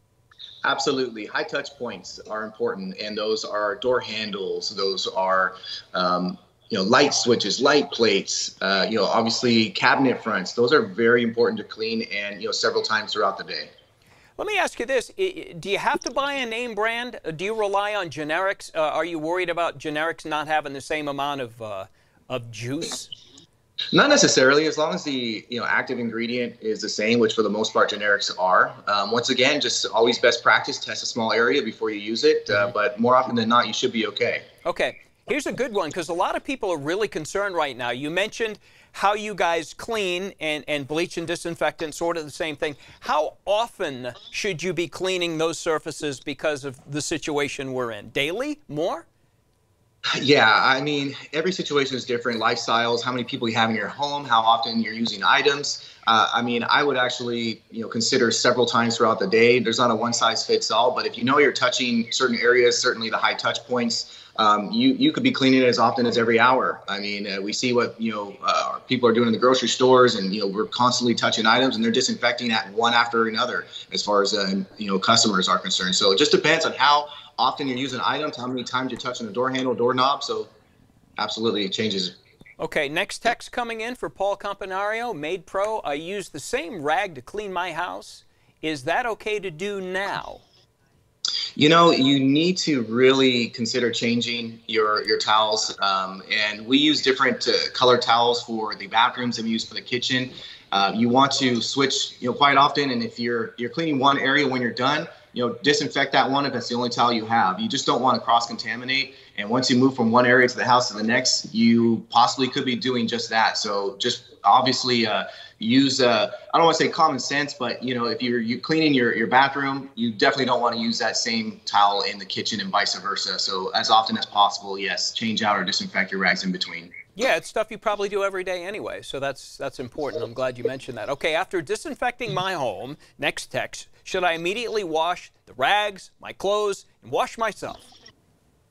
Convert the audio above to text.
Absolutely. High touch points are important, and those are door handles, those are um, you know light switches light plates uh, you know obviously cabinet fronts. Those are very important to clean and you know several times throughout the day. Let me ask you this. Do you have to buy a name brand? Do you rely on generics? Uh, are you worried about generics not having the same amount of uh, of juice not necessarily, as long as the you know active ingredient is the same, which for the most part generics are. Um, once again, just always best practice: test a small area before you use it. Uh, but more often than not, you should be okay. Okay, here's a good one because a lot of people are really concerned right now. You mentioned how you guys clean and, and bleach and disinfectant, sort of the same thing. How often should you be cleaning those surfaces because of the situation we're in? Daily? More? Yeah, I mean, every situation is different. Lifestyles, how many people you have in your home, how often you're using items. Uh, I mean, I would actually, you know, consider several times throughout the day. There's not a one size fits all, but if you know you're touching certain areas, certainly the high touch points, um, you you could be cleaning it as often as every hour. I mean, uh, we see what you know uh, people are doing in the grocery stores, and you know we're constantly touching items, and they're disinfecting at one after another as far as uh, you know customers are concerned. So it just depends on how often you're using items, how many times you're touching the door handle, doorknob. So absolutely, it changes. Okay, next text coming in for Paul Campanario, MaidPro. I use the same rag to clean my house. Is that okay to do now? You know, you need to really consider changing your your towels. Um, and we use different uh, color towels for the bathrooms and we use for the kitchen. Uh, you want to switch, you know, quite often. And if you're you're cleaning one area when you're done, you know, disinfect that one if that's the only towel you have. You just don't want to cross contaminate. And once you move from one area to the house to the next, you possibly could be doing just that. So just obviously uh, use uh, I don't want to say common sense, but you know, if you're you're cleaning your your bathroom, you definitely don't want to use that same towel in the kitchen and vice versa. So as often as possible, yes, change out or disinfect your rags in between. Yeah, it's stuff you probably do every day anyway, so that's that's important. I'm glad you mentioned that. Okay, after disinfecting my home, next text, should I immediately wash the rags, my clothes, and wash myself?